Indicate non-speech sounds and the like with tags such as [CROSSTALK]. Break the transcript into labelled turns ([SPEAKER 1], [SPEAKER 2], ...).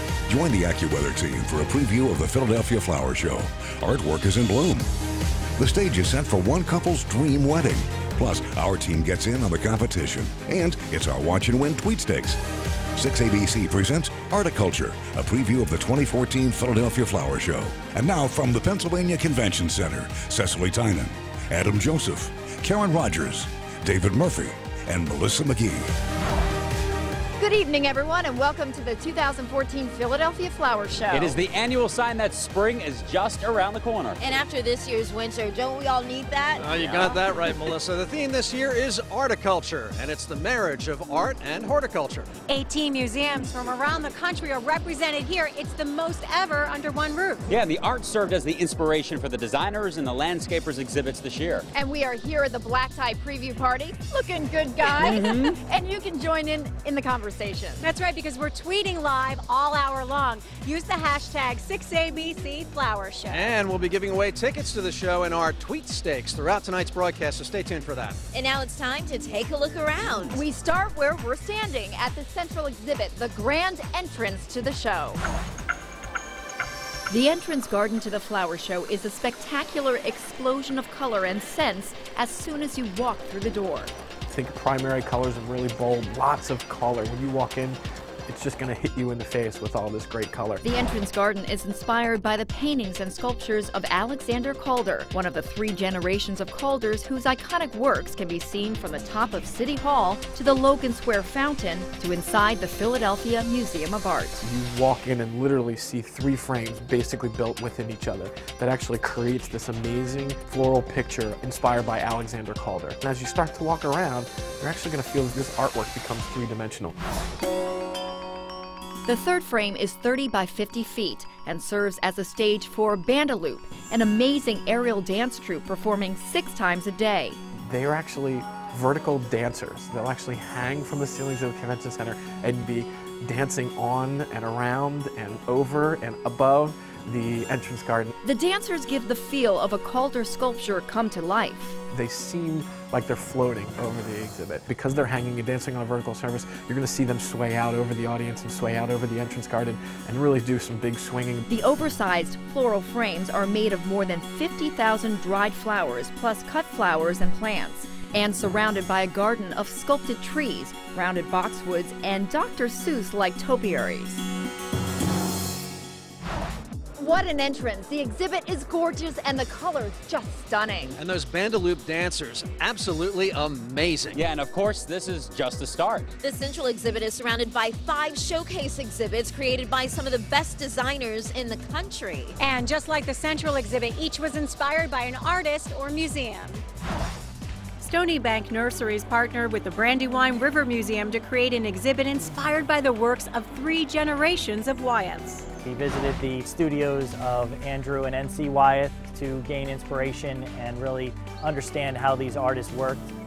[SPEAKER 1] Join the AccuWeather team for a preview of the Philadelphia Flower Show. Artwork is in bloom. The stage is set for one couple's dream wedding. Plus, our team gets in on the competition. And it's our watch and win tweet stakes. 6ABC presents Articulture, a preview of the 2014 Philadelphia Flower Show. And now from the Pennsylvania Convention Center, Cecily Tynan, Adam Joseph, Karen Rogers, David Murphy, and Melissa Magee.
[SPEAKER 2] Good evening, everyone, and welcome to the 2014 Philadelphia Flower Show.
[SPEAKER 3] It is the annual sign that spring is just around the corner.
[SPEAKER 4] And after this year's winter, don't we all need that?
[SPEAKER 5] Oh, you yeah. got that right, Melissa. The theme this year is articulture, and it's the marriage of art and horticulture.
[SPEAKER 6] 18 museums from around the country are represented here. It's the most ever under one roof.
[SPEAKER 3] Yeah, the art served as the inspiration for the designers and the landscapers exhibits this year.
[SPEAKER 2] And we are here at the Black Tie Preview Party, looking good, guys. Mm -hmm. [LAUGHS] and you can join in in the conversation conversation.
[SPEAKER 6] That's right, because we're tweeting live all hour long. Use the hashtag 6ABC Flower Show.
[SPEAKER 5] And we'll be giving away tickets to the show in our tweet stakes throughout tonight's broadcast, so stay tuned for that.
[SPEAKER 4] And now it's time to take a look around.
[SPEAKER 2] We start where we're standing at the central exhibit, the grand entrance to the show. The entrance garden to the flower show is a spectacular explosion of color and scents as soon as you walk through the door
[SPEAKER 7] think primary colors are really bold, lots of color. When you walk in, it's just going to hit you in the face with all this great color.
[SPEAKER 2] The entrance garden is inspired by the paintings and sculptures of Alexander Calder, one of the three generations of Calders whose iconic works can be seen from the top of City Hall to the Logan Square Fountain to inside the Philadelphia Museum of Art.
[SPEAKER 7] You walk in and literally see three frames basically built within each other that actually creates this amazing floral picture inspired by Alexander Calder. And as you start to walk around, you're actually going to feel that this artwork becomes three-dimensional.
[SPEAKER 2] The third frame is 30 by 50 feet and serves as a stage for Bandaloop, an amazing aerial dance troupe performing six times a day.
[SPEAKER 7] They are actually vertical dancers. They'll actually hang from the ceilings of the convention center and be dancing on and around and over and above the entrance garden.
[SPEAKER 2] The dancers give the feel of a Calder sculpture come to life.
[SPEAKER 7] They seem like they're floating over the exhibit. Because they're hanging and dancing on a vertical surface, you're going to see them sway out over the audience and sway out over the entrance garden and really do some big swinging.
[SPEAKER 2] The oversized floral frames are made of more than 50,000 dried flowers, plus cut flowers and plants and surrounded by a garden of sculpted trees, rounded boxwoods, and Dr. Seuss-like topiaries. What an entrance. The exhibit is gorgeous and the colors just stunning.
[SPEAKER 5] And those Bandaloop dancers, absolutely amazing.
[SPEAKER 3] Yeah, and of course, this is just the start.
[SPEAKER 4] The central exhibit is surrounded by five showcase exhibits created by some of the best designers in the country.
[SPEAKER 6] And just like the central exhibit, each was inspired by an artist or museum. Stoney Bank Nurseries partnered with the Brandywine River Museum to create an exhibit inspired by the works of three generations of Wyeths.
[SPEAKER 8] He visited the studios of Andrew and N.C. Wyeth to gain inspiration and really understand how these artists worked.